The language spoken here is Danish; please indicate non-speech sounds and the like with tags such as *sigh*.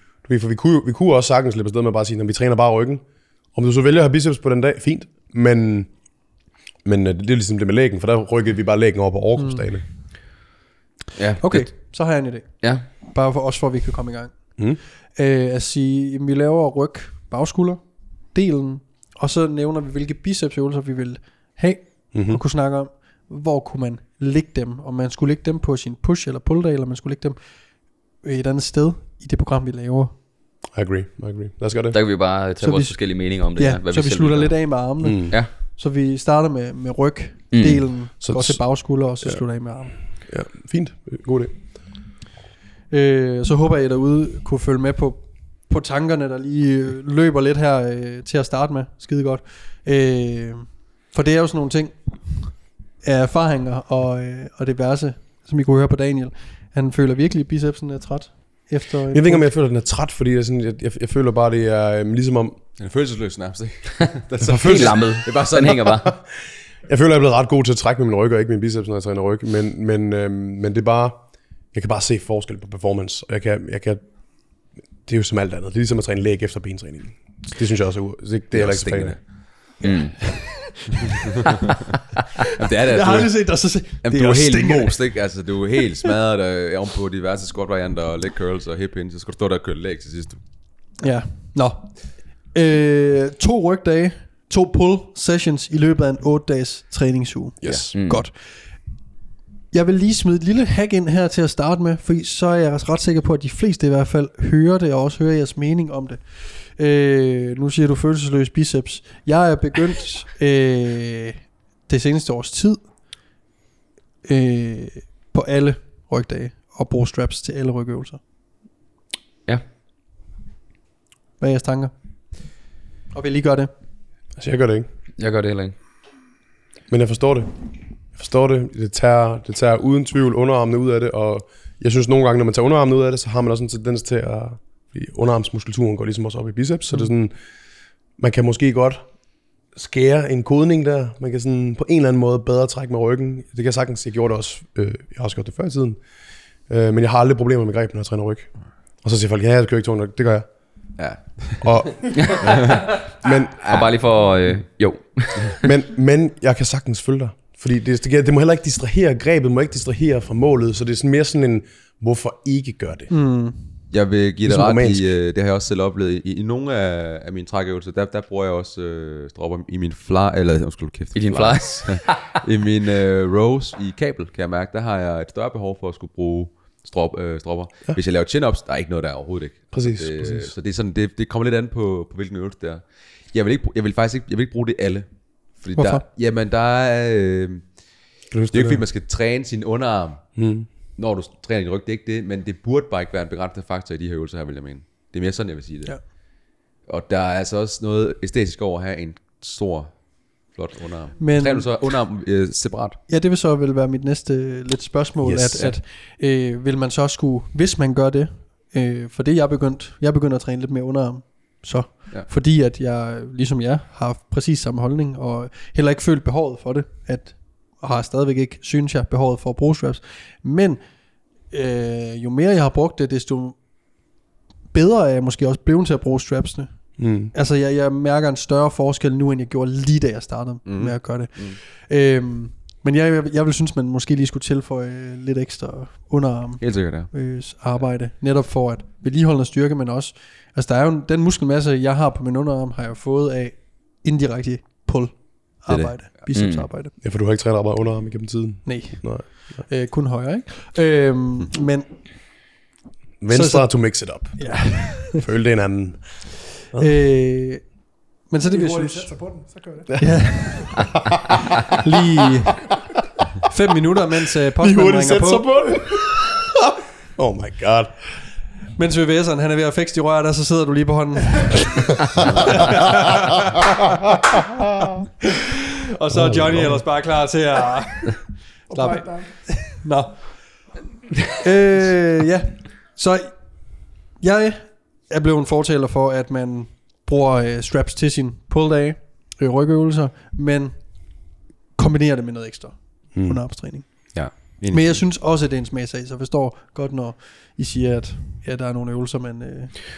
Du ved, for vi kunne, vi kunne også sagtens slippe afsted med bare at sige, at vi træner bare ryggen. Om du så vælger at have biceps på den dag, fint, men, men øh, det er ligesom det med lægen, for der rykkede vi bare lægen over på overkropsdagene. ja Okay, Det, så har jeg en idé. ja. Bare for os, for at vi kan komme i gang. Mm. Øh, at sige, jamen, vi laver ryg, bagskulder, delen, og så nævner vi, hvilke bicepsøvelser vi vil have, mm-hmm. og kunne snakke om, hvor kunne man lægge dem, om man skulle lægge dem på sin push eller pull day, eller man skulle lægge dem et andet sted i det program, vi laver. I agree, I agree. Lad os gøre det. Der kan vi bare tage Så vores vi- forskellige meninger om det. Ja, her, hvad så vi, selv slutter lidt af med armene. Mm. Ja, Så vi starter med, med ryg-delen, mm. Så- går til bagskulder, og så slutter af med armen. Ja, fint. God idé. Øh, så håber jeg, at I derude kunne følge med på, på tankerne, der lige øh, løber lidt her øh, til at starte med. Skide godt. Øh, for det er jo sådan nogle ting af erfaringer og, øh, og diverse, som I kunne høre på Daniel. Han føler virkelig, at bicepsen er træt. Efter Jeg ved ikke, om jeg føler, at den er træt, fordi jeg, sådan, jeg, jeg, jeg føler bare, det er um, ligesom om... Den er følelsesløs nærmest, ikke? *laughs* Den er så helt lammet. Det er bare sådan, Den hænger bare. *laughs* Jeg føler, jeg er blevet ret god til at trække med min ryg, og ikke min biceps, når jeg træner ryg. Men, men, øhm, men det er bare... Jeg kan bare se forskel på performance. Og jeg kan, jeg kan, det er jo som alt andet. Det er ligesom at træne læg efter bentræning. Det synes jeg også er... u- Det, det, det er heller ikke af. Mm. Jamen, *laughs* det er det, Jeg at har du, aldrig set dig så se. jamen, du er helt most, ikke? Altså, du er helt smadret øh, oven på diverse squat varianter og leg curls og hip hinge. Så skal du stå der og køre leg til sidst. Ja, nå. Øh, to rygdage, to pull sessions i løbet af en 8-dages træningsuge. Yes. Ja, mm. Godt. Jeg vil lige smide et lille hack ind her til at starte med, fordi så er jeg ret sikker på, at de fleste i hvert fald hører det, og også hører jeres mening om det. Øh, nu siger du følelsesløs biceps. Jeg er begyndt øh, det seneste års tid øh, på alle rygdage og bruge straps til alle rygøvelser. Ja. Hvad er jeres tanker? Og vil I gøre det? Altså, jeg gør det ikke. Jeg gør det heller ikke. Men jeg forstår det. Forstår det. Det tager, det tager uden tvivl underarmene ud af det, og jeg synes nogle gange, når man tager underarmene ud af det, så har man også en tendens til at... Fordi underarmsmuskulaturen går ligesom også op i biceps, så det er sådan... Man kan måske godt skære en kodning der. Man kan sådan på en eller anden måde bedre trække med ryggen. Det kan jeg sagtens. Jeg gjorde det også. Øh, jeg har også gjort det før i tiden. Øh, men jeg har aldrig problemer med greb, når jeg træner ryg. Og så siger folk, ja, jeg kører ikke tungt nok. Det gør jeg. Ja. Og, *laughs* men, Og bare lige for... Øh, jo. *laughs* men, men jeg kan sagtens følge dig. Fordi det, det, det må heller ikke distrahere, grebet må ikke distrahere fra målet, så det er sådan mere sådan en, hvorfor ikke gøre det? Mm. Jeg vil give dig Ligesom ret romansk. i, øh, det har jeg også selv oplevet, i, i nogle af, af mine trækøvelser, der, der bruger jeg også øh, stropper i min fly, eller undskyld kæft. I din flies. *laughs* I min øh, rows i kabel, kan jeg mærke, der har jeg et større behov for at skulle bruge strop, øh, stropper. Ja. Hvis jeg laver chin-ups, der er ikke noget der overhovedet ikke. Præcis, det, præcis. Så det, er sådan, det, det kommer lidt an på, på hvilken øvelse det er. Jeg vil, ikke, jeg vil faktisk ikke, jeg vil ikke bruge det alle. Fordi Hvorfor? Der, jamen, der er... Øh, det er jo ikke, fordi man skal træne sin underarm, mm. når du træner din ryg. Det er ikke det, men det burde bare ikke være en begrænsende faktor i de her øvelser her, vil jeg mene. Det er mere sådan, jeg vil sige det. Ja. Og der er altså også noget æstetisk over at have en stor, flot underarm. Men- Træner du så underarm øh, separat? Ja, det vil så vel være mit næste øh, lidt spørgsmål, Yes. at, at øh, vil man så skulle, hvis man gør det, øh, for det jeg begyndt, jeg begynder at træne lidt mere underarm, så, ja. Fordi at jeg, ligesom jeg, har haft præcis samme holdning, og heller ikke følt behovet for det, at, og har stadigvæk ikke, synes jeg, behovet for at bruge straps, men øh, jo mere jeg har brugt det, desto bedre er jeg måske også blevet til at bruge strapsene. Mm. Altså, jeg, jeg mærker en større forskel nu, end jeg gjorde lige da jeg startede mm. med at gøre det. Mm. Øhm, men jeg, jeg, jeg vil synes, man måske lige skulle tilføje lidt ekstra underarm Helt sikkert, ja. øh, arbejde, netop for at vedligeholde noget styrke, men også, altså der er jo en- den muskelmasse, jeg har på min underarm, har jeg fået af indirekte pull arbejde, bicepsarbejde. Ja, for du har ikke trænet meget underarm igennem tiden. Nej, Nej. øh, kun højre, ikke? Øhm, men Venstre Så- så- to mix it up. ja, *laughs* Føl det hinanden. øh, men så det jeg synes, sig på den, så gør det. ja, *laughs* lige fem minutter, mens uh, Lige postmanden hurtigt ringer sætte på. sig på den. *laughs* oh my god. Mens VVS'eren han er ved at fikse de rør der, så sidder du lige på hånden. *laughs* og så er Johnny ellers bare klar til at... Slap af. Nå. øh, ja. Så jeg er blevet en fortaler for, at man bruger øh, straps til sin pull-dag, øh, rygøvelser, men kombinerer det med noget ekstra mm. underarmstræning. ja. Men jeg synes også, at det er en smagsag, så jeg forstår godt, når I siger, at ja, der er nogle øvelser, man... Øh,